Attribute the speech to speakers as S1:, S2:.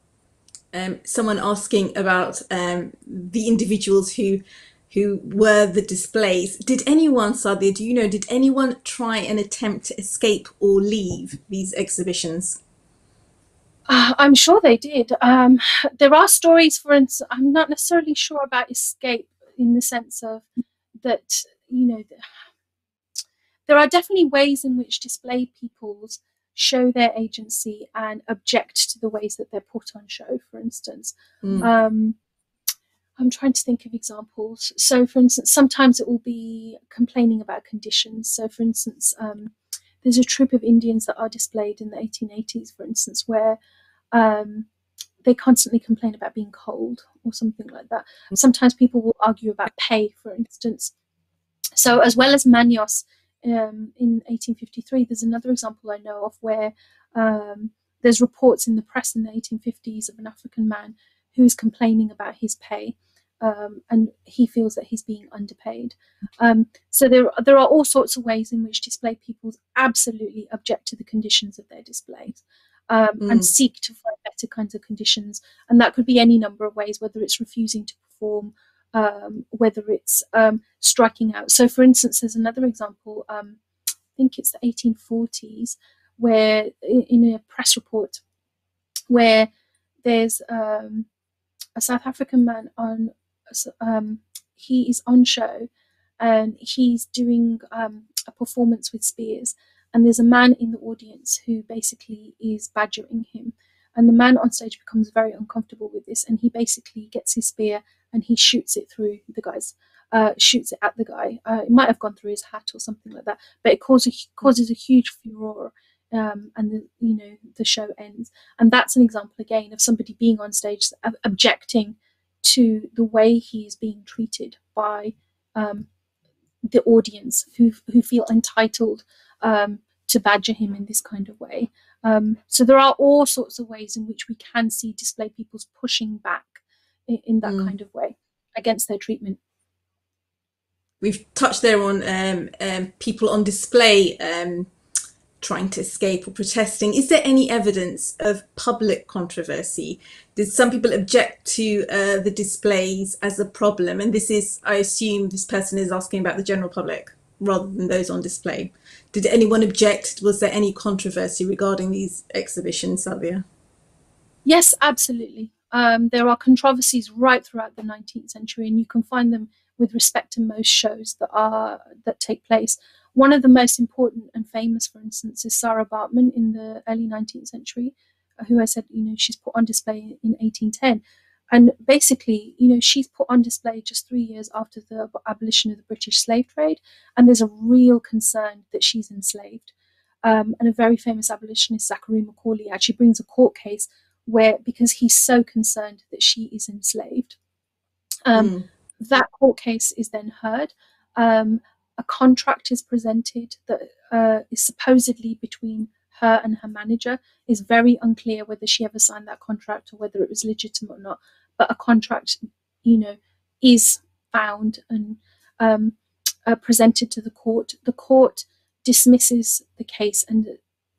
S1: Um, someone asking about um, the individuals who who were the displays. Did anyone, Sadiah, do you know, did anyone try and attempt to escape or leave these exhibitions?
S2: Uh, I'm sure they did. Um, there are stories, for instance, I'm not necessarily sure about escape in the sense of that, you know, there are definitely ways in which display peoples show their agency and object to the ways that they're put on show, for instance. Mm. Um, I'm trying to think of examples. So, for instance, sometimes it will be complaining about conditions. So, for instance, um, there's a troupe of Indians that are displayed in the 1880s, for instance, where um, they constantly complain about being cold or something like that. Sometimes people will argue about pay, for instance. So, as well as Manios um, in 1853, there's another example I know of where um, there's reports in the press in the 1850s of an African man who is complaining about his pay um, and he feels that he's being underpaid. Um, so there, there are all sorts of ways in which display peoples absolutely object to the conditions of their displays um, mm. and seek to find better kinds of conditions. And that could be any number of ways, whether it's refusing to perform, um, whether it's um, striking out. So, for instance, there's another example. Um, I think it's the 1840s, where in a press report, where there's um, a South African man on um, he is on show and he's doing um, a performance with spears and there's a man in the audience who basically is badgering him and the man on stage becomes very uncomfortable with this and he basically gets his spear and he shoots it through the guy's uh, shoots it at the guy. Uh, it might have gone through his hat or something like that but it causes causes a huge furor um, and the you know the show ends. And that's an example again of somebody being on stage objecting to the way he is being treated by um, the audience who, who feel entitled um, to badger him in this kind of way. Um, so there are all sorts of ways in which we can see display peoples pushing back in, in that mm. kind of way against their treatment.
S1: We've touched there on um, um, people on display um, trying to escape or protesting. Is there any evidence of public controversy? Did some people object to uh, the displays as a problem? And this is, I assume, this person is asking about the general public rather than those on display. Did anyone object? Was there any controversy regarding these exhibitions, Sadiah?
S2: Yes, absolutely. Um, there are controversies right throughout the 19th century, and you can find them with respect to most shows that are that take place. One of the most important and famous, for instance, is Sarah Baartman in the early 19th century, uh, who I said, you know, she's put on display in 1810. And basically, you know, she's put on display just three years after the abolition of the British slave trade. And there's a real concern that she's enslaved. Um, and a very famous abolitionist, Zachary Macaulay, actually brings a court case where, because he's so concerned that she is enslaved, um, mm. that court case is then heard. Um, a contract is presented that uh, is supposedly between her and her manager. Is very unclear whether she ever signed that contract or whether it was legitimate or not. But a contract, you know, is found and um, uh, presented to the court. The court dismisses the case and